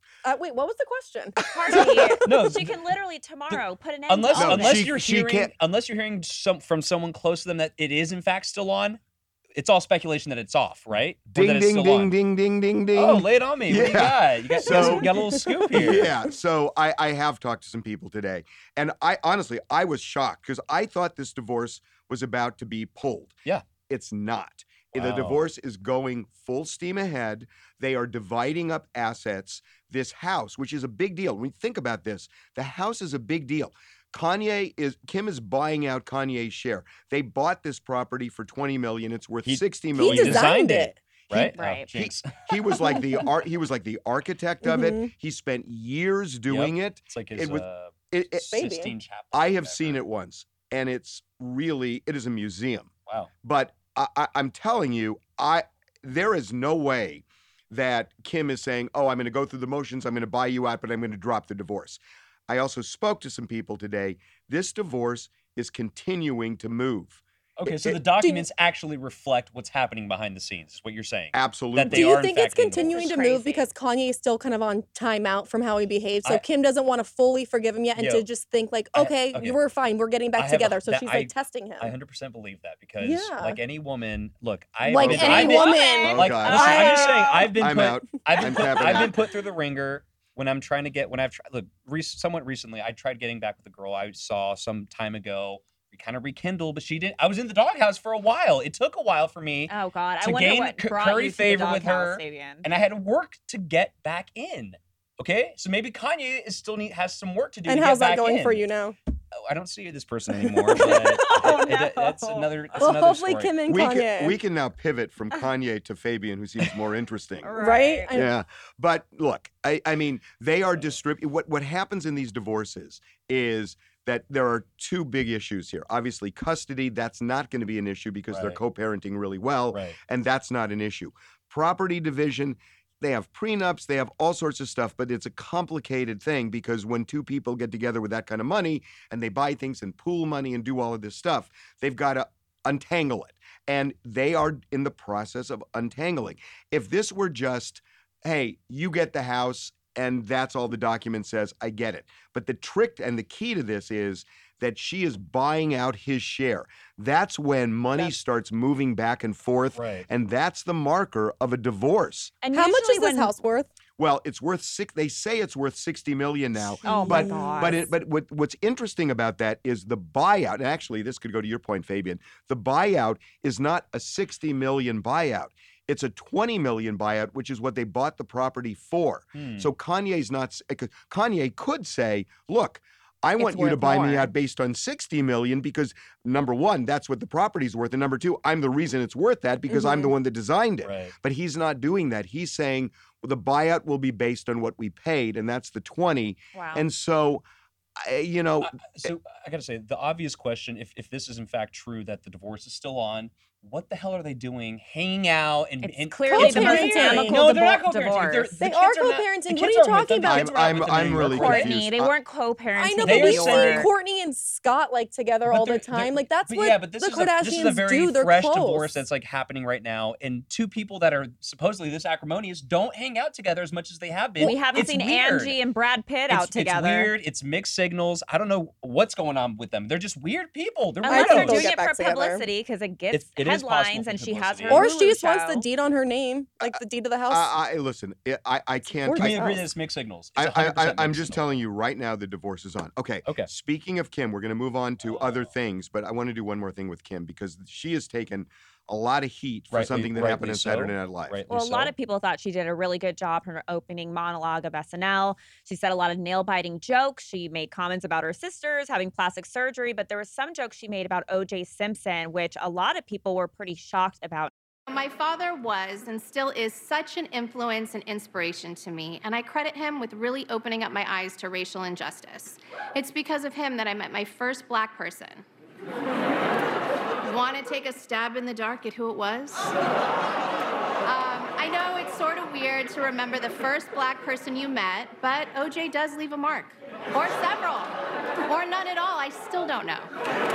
Uh, wait, what was the question? Party. No. she can literally tomorrow put an end Unless to all No, of unless it. she- you're she hearing can't- unless you're hearing some from someone close to them that it is in fact still on, it's all speculation that it's off, right? Or that Ding it's ding still ding on. ding ding ding ding. Oh, lay it on me. What do you Yeah. got? You got, So- you got a little scoop here. yeah. So I, I have talked to some people today, and I honestly I was shocked because I thought this divorce was about to be pulled. Yeah. It's not. Eh, The Wow. divorce is going full steam ahead. They are dividing up assets. This house, which is a big deal. When you think about this, the house is a big deal. Kanye is Kim is buying out Kanye's share. They bought this property for 20 million. It's worth He- 60 he million. designed designed it. it. Right? Oh, Right. He- jinx. he was like the art he was like the architect of it Mhm. he spent years doing it's like his it was- uh, it, it, it Baby. Sistine Chapel. i or have seen whatever. it once and it's really it is a museum Wow. but I, I, i'm telling you i there is no way that kim is saying oh i'm going to go through the motions i'm going to buy you out but i'm going to drop the divorce i also spoke to some people today this divorce is continuing to move Okay, It- so it- the documents actually reflect what's happening behind the scenes, is what you're saying. absolutely They Do you are, in think it's fact, getting continuing divorced. to move Crazy. because Kanye is still kind of on timeout from how he behaved? So I- Kim doesn't want to fully forgive him yet and Yo. to just think like, I- okay, okay. we're fine, we're getting I back have a- together. so that- she's I- like testing him. I 100% believe that because, Yeah. like any woman, look, I like Oh, have God. been- I've any been- woman. Oh, Like, God. listen, I'm just I- saying, I've been i'm put, out I've I'm been, put, tapping I've out. been put through the ringer when I'm trying to get when I've tried look re- somewhat recently. I tried getting back with a girl I saw some time ago. We kind of rekindled, but she didn't. I was in the doghouse for a while. It took a while for me, Oh God! I to wonder gain what cu- brought curry you to the favor with doghouse, her Fabian. and I had to work to get back in. Okay, so maybe Kanye is still need, has some work to do. and to get how's that back going in. for you now? Oh, I don't see this person anymore. But Oh, it- it- that's no. another. That's Well, another hopefully story. Kim and we Kanye. can, we can now pivot from kanye to fabian who seems more interesting right? I- yeah but look i, I mean they are distrib- what what happens in these divorces is that there are two big issues here obviously custody that's not going to be an issue because they're Right. co-parenting really well Right. and that's not an issue property division they have prenups they have all sorts of stuff but it's a complicated thing because when two people get together with that kind of money and they buy things and pool money and do all of this stuff they've got to untangle it and they are in the process of untangling if this were just hey, you get the house and that's all the document says. I get it. But the trick and the key to this is that she is buying out his share. That's when money That's- starts moving back and forth, Right. and that's the marker of a divorce. And How much usually is this when- house worth? Well, it's worth six. They say it's worth sixty million now. Oh but my god! But it, but what, what's interesting about that is the buyout, and actually this could go to your point, Fabian. The buyout is not a 60 million buyout; it's a 20 million buyout, which is what they bought the property for. Hmm. So Kanye's not. s- c- Kanye could say, "Look." I It's want you to worth buy me more." out based on 60 million because number 1 that's what the property's worth and number 2 I'm the reason it's worth that because I'm Mm-hmm. the one that designed it. right. But he's not doing that. He's saying well, the buyout will be based on what we paid and that's the 20 wow. and so, I- you know, So I gotta say, the obvious question, if if this is in fact true that the divorce is still on, what the hell are they doing, hanging out and it's and clearly the most co-parenting. amicable No, they're not divor- co-parenting. They're- divorce. the They are kids not- the co-parenting. What kids are you with talking them. about? The kids are out I'm- with them I'm anymore. really Correct. confused. Courtney, they I- weren't co-parenting. I know, They but are we saying- see Courtney and Scott like together But all they're- the they're- time. Like that's But what yeah, but this the is a, this is a Kardashians very do. They're fresh close. divorce that's like happening right now, and two people that are supposedly this acrimonious don't hang out together as much as they have been. we haven't It's seen weird. Angie and Brad Pitt It's- out together. It's weird. It's mixed signals. I don't know what's going on with them. They're just weird people. They're I Unless think they're weirdos. they'll doing get it back for together. publicity because it gets it is possible headlines for and she has her publicity. or she Hulu just wants the show. deed on her name, like the deed to the house. I, I listen. I- I I can't. Can we I, gorgeous. agree that it's mixed signals? It's I, I, 100% I, am just mixed signals. telling you right now the divorce is on. Okay. Okay. Speaking of Kim, we're going to move on to other Oh. things, but I want to do one more thing with Kim because she has taken a lot of heat for Rightly- something that happened eh, rightly on so. Saturday Night Live. Rightly Well, a lot so. of people thought she did a really good job in her opening monologue of SNL. She said a lot of nail biting jokes. She made comments about her sisters having plastic surgery, but there was some jokes she made about OJ Simpson, which a lot of people were pretty shocked about. My father was and still is such an influence and inspiration to me, and I credit him with really opening up my eyes to racial injustice. It's because of him that I met my first black person. Want to take a stab in the dark at who it was? Um, I know it's sort of weird to remember the first black person you met, but OJ does leave a mark, or several, or none at all. I still don't know.